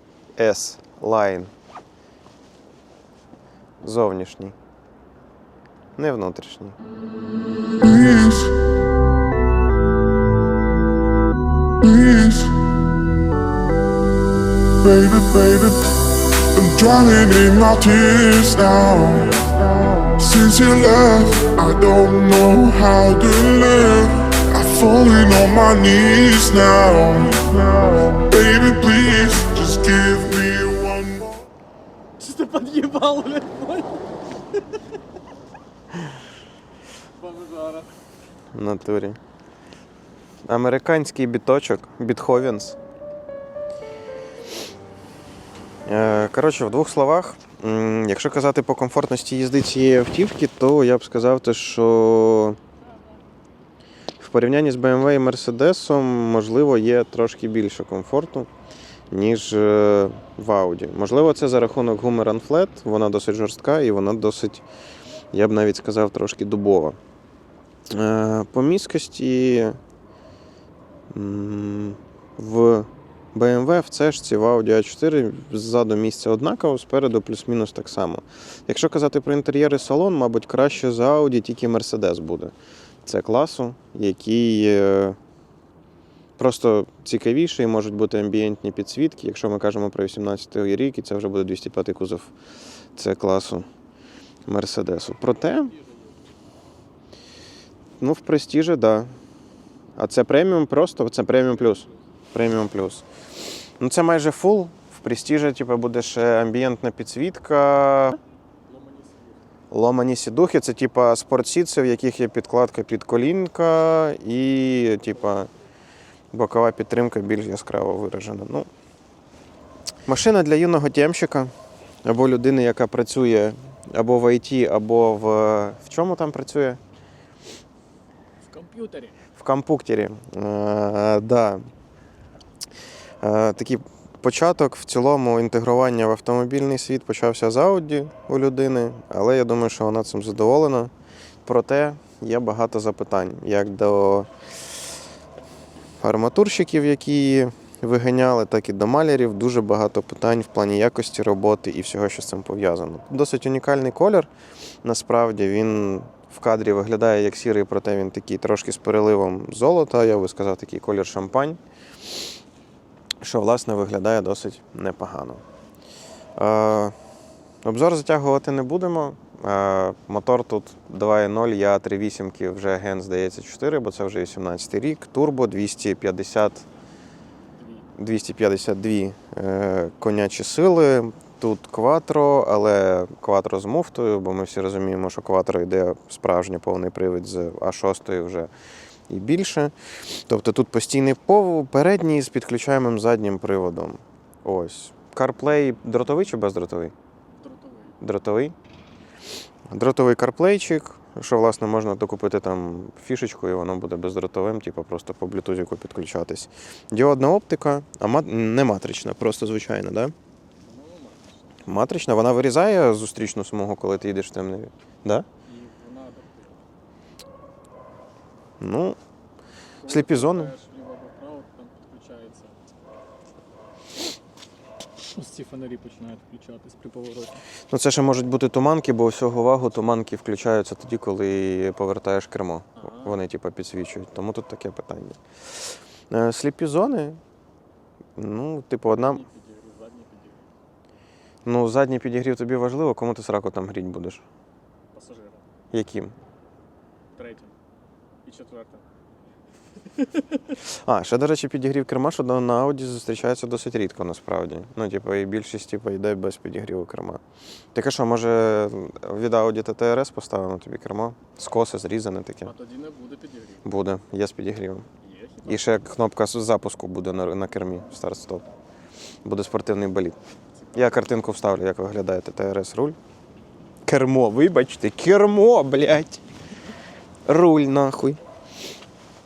S Line. Зовнішній. Не внутрішній. Baby, baby, I'm drowning in my tears now. Since you left, I don't know how to live. Falling on my knees now. Baby, please, just give me one more. Что ты подъебал, блядь, понял? В натурі. Американський біточок, Бітховенс. Е, Коротше, в двох словах, якщо казати по комфортності їзди цієї автівки, то я б сказав, те, що в порівнянні з BMW і Mercedes, можливо, є трошки більше комфорту, ніж е, в Audi. Можливо, це за рахунок гуми Runflat, вона досить жорстка і вона досить, я б навіть сказав, трошки дубова. Е, По міськості в BMW, в цешці, в Audi A4 ззаду місце однаково, спереду плюс-мінус так само. Якщо казати про інтер'єр і салон, мабуть, краще за Audi тільки Mercedes буде. Це класу, який просто цікавіший, можуть бути амбієнтні підсвітки. Якщо ми кажемо про 18-й рік, і це вже буде 205 кузов це класу Мерседесу. Проте, ну, в престижі, так. Да. А це преміум просто, це преміум плюс. Преміум плюс. Ну, це майже фул. В престижі, типу, буде ще амбієнтна підсвітка. Ломані сідухи це типа спортсітси, в яких є підкладка під колінка і, типа, бокова підтримка більш яскраво виражена. Ну, машина для юного тємщика або людини, яка працює або в ІТ, або в. В чому там працює? В компьютере. В компуктері. Е, да. Е, такий початок в цілому інтегрування в автомобільний світ почався з Audi у людини, але я думаю, що вона цим задоволена. Проте є багато запитань, як до арматурщиків, які виганяли, так і до малярів. Дуже багато питань в плані якості роботи і всього, що з цим пов'язано. Досить унікальний колір. Насправді він в кадрі виглядає як сірий, проте він такий трошки з переливом золота, я би сказав, такий колір шампань, що власне виглядає досить непогано. Е, обзор затягувати не будемо. Е, мотор тут 2.0, я 3.8 вже ген, здається, 4, бо це вже 18 рік. Турбо 250 252 е, конячі сили. Тут кватро, але кватро з муфтою, бо ми всі розуміємо, що кватро йде справжній повний привід з А6 вже і більше. Тобто тут постійний передній з підключаємим заднім приводом. Ось. CarPlay дротовий чи бездротовий? Тротовый. Дротовий. Дротовий карплейчик, що власне можна докупити там фішечку, і воно буде бездротовим, типу просто по блютузіку підключатись. Діодна оптика, а мат... не матрична, просто звичайна, да? Матрична, вона вирізає зустрічну смугу, коли ти їдеш в темний. Да? Ну, Сліпі зони. ці фонарі починають включатись при повороті. ну це ще можуть бути туманки, бо всього вагу туманки включаються тоді, коли повертаєш кермо. Ага. Вони типу, підсвічують. Тому тут таке питання. Е, Сліпі зони. Ну, типу, одна. Задній підігрів, задній підігрів. Ну, задній підігрів тобі важливо, кому ти сраку там гріть будеш? Пасажира. Яким? Третім. І четвертим. А, ще, до речі, підігрів керма, що на Audi зустрічається досить рідко насправді. Ну, типу, і більшість типу, йде без підігріву керма. Таке що, може, від Audi TTRS поставимо тобі кермо? Скоси, зрізане таке. А тоді не буде підігрів. Буде, є з підігрівом. Є хіба? І ще кнопка запуску буде на, на кермі старт-стоп. Буде спортивний боліт. Я картинку вставлю, як виглядає ТТРС руль. Кермо, вибачте, кермо, блядь. Руль нахуй.